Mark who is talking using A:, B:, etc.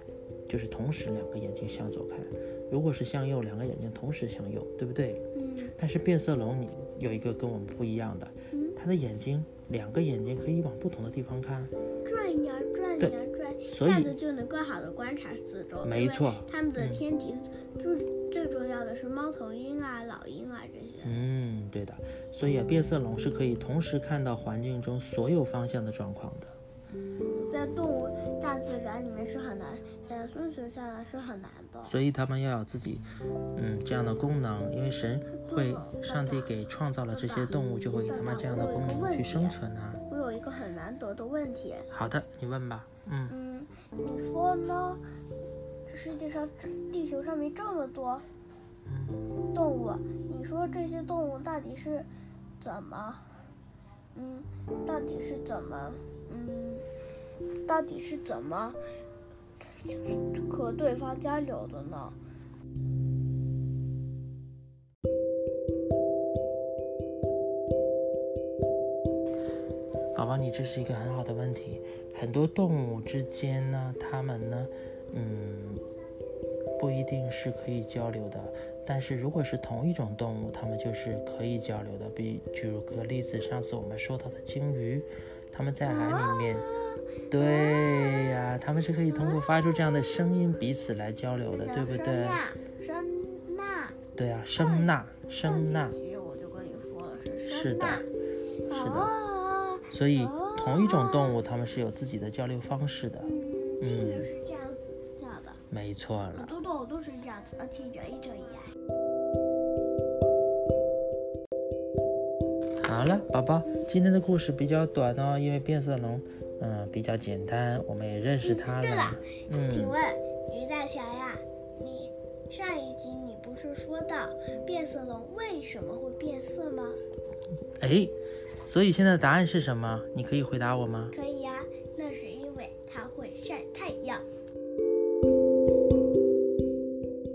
A: 就是同时两个眼睛向左看；如果是向右，两个眼睛同时向右，对不对？
B: 嗯
A: 但是变色龙你有一个跟我们不一样的，
B: 嗯，
A: 它的眼睛两个眼睛可以往不同的地方看，
B: 转呀转呀转，这
A: 所
B: 样
A: 以
B: 子就能更好的观察四周。
A: 没错，嗯
B: 它们的天敌最、最重要的是猫头鹰啊、老鹰啊这些。
A: 嗯，对的，所以啊，变色龙是可以同时看到环境中所有方向的状况的。
B: 在动物大自然里面是很难，想要生存下来是很难的。
A: 所以他们要有自己，嗯，这样的功能，因为神会
B: 爸，爸
A: 上帝给创造了这些动物，就会给他们这样的功能去生存啊。
B: 我哦有一个啊很难得的问题，
A: 好的，你问吧。嗯，
B: 嗯，你说呢？这世界上这地球上面这么多动物，你说这些动物到底是怎么，嗯，到底是怎么，嗯，到底是怎么和对方交流的呢？
A: 宝宝，你这是一个很好的问题。很多动物之间呢，它们呢，嗯，不一定是可以交流的。但是如果是同一种动物，它们就是可以交流的。比举个例子，上次我们说到的鲸鱼，它们在海里
B: 啊
A: 面，对呀、它们是可以通过发出这样的声音彼此来交流的，对不对？
B: 声呐，
A: 对啊，声呐，声呐
B: 上，几集我就跟你说了是
A: 是
B: 声
A: 的
B: 呐，，哦
A: 是的。
B: 的。
A: 所以同一种动物，它们是有自己的交流方式的，
B: 嗯，鲸鱼是这样子叫的。
A: 没错了
B: 很。多动物都是这样子，而且人一整一样。
A: 好了，宝宝，今天的故事比较短哦，因为变色龙，嗯，比较简单，我们也认识它
B: 对
A: 了
B: 了。请
A: 嗯，
B: 问于大侠呀，你上一集你不是说到变色龙为什么会变色吗？
A: 哎，所以现在答案是什么？你可以回答我吗？
B: 可以呀、那是因为它会晒太阳。